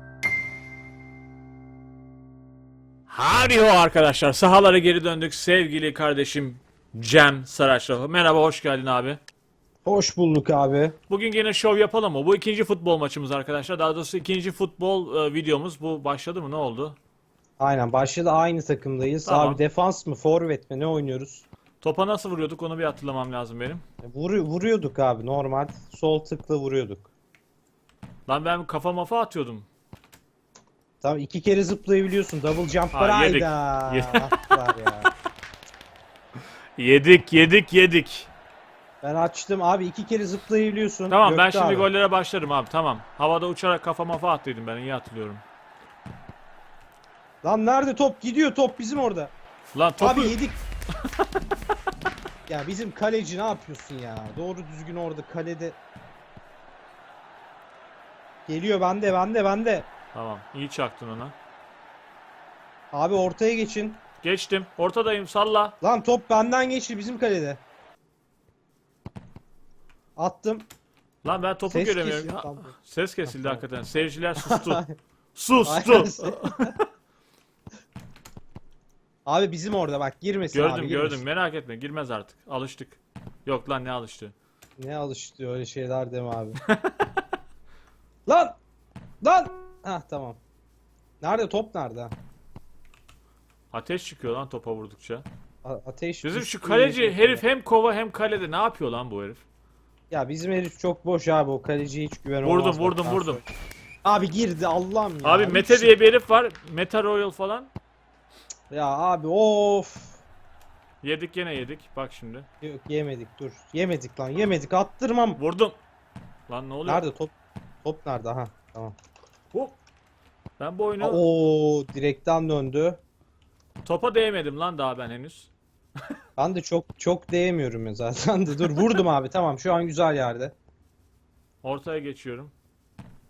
Hadi ho arkadaşlar sahalara geri döndük sevgili kardeşim Cem Saraçoğlu. Merhaba hoş geldin abi. Hoş bulduk abi. Bugün yine şov yapalım mı? Bu ikinci futbol maçımız arkadaşlar. Daha doğrusu ikinci futbol e, videomuz. Bu başladı mı? Ne oldu? Aynen başladı aynı takımdayız. Tamam. Abi defans mı forvet mi ne oynuyoruz? Topa nasıl vuruyorduk onu bir hatırlamam lazım benim. Vuru, vuruyorduk abi normal. Sol tıkla vuruyorduk. Lan ben kafa mafa atıyordum. Tamam iki kere zıplayabiliyorsun. Double jump Ha, var. yedik. Hayda. Ye- Attılar ya. Yedik yedik yedik. Ben açtım abi iki kere zıplayabiliyorsun. Tamam ben Gökte şimdi abi. gollere başlarım abi tamam. Havada uçarak kafa mafa attıydım ben iyi hatırlıyorum. Lan nerede top? Gidiyor top bizim orada. Lan topu... Abi yedik. ya bizim kaleci ne yapıyorsun ya? Doğru düzgün orada kalede. Geliyor bende bende bende. Tamam iyi çaktın ona. Abi ortaya geçin. Geçtim. Ortadayım salla. Lan top benden geçti bizim kalede. Attım. Lan ben topu Ses göremiyorum. kesildi, ses kesildi hakikaten. Seyirciler sustu. Sustu. Abi bizim orada bak girmesin gördüm abi gördüm. girmesin. Merak etme girmez artık. Alıştık. Yok lan ne alıştı. Ne alıştı öyle şeyler deme abi. Lan! Lan! Hah tamam. Nerede top nerede? Ateş çıkıyor lan topa vurdukça. A- ateş Bizim şu kaleci herif hem kova hem kalede ne yapıyor lan bu herif? Ya bizim herif çok boş abi o kaleciye hiç güven Vurdum olmaz. vurdum vurdum. Abi girdi Allah'ım ya. Abi Mete diye bir herif var. Meta Royal falan. Ya abi of. Yedik gene yedik. Bak şimdi. Yok yemedik dur. Yemedik lan yemedik attırmam. Vurdum. Lan ne oluyor? Nerede top? Top nerede? Ha tamam. Hop. Ben bu oyunu Oo direkten döndü. topa değmedim lan daha ben henüz. Ben de çok çok değemiyorum ya zaten de. Dur vurdum abi tamam şu an güzel yerde. Ortaya geçiyorum.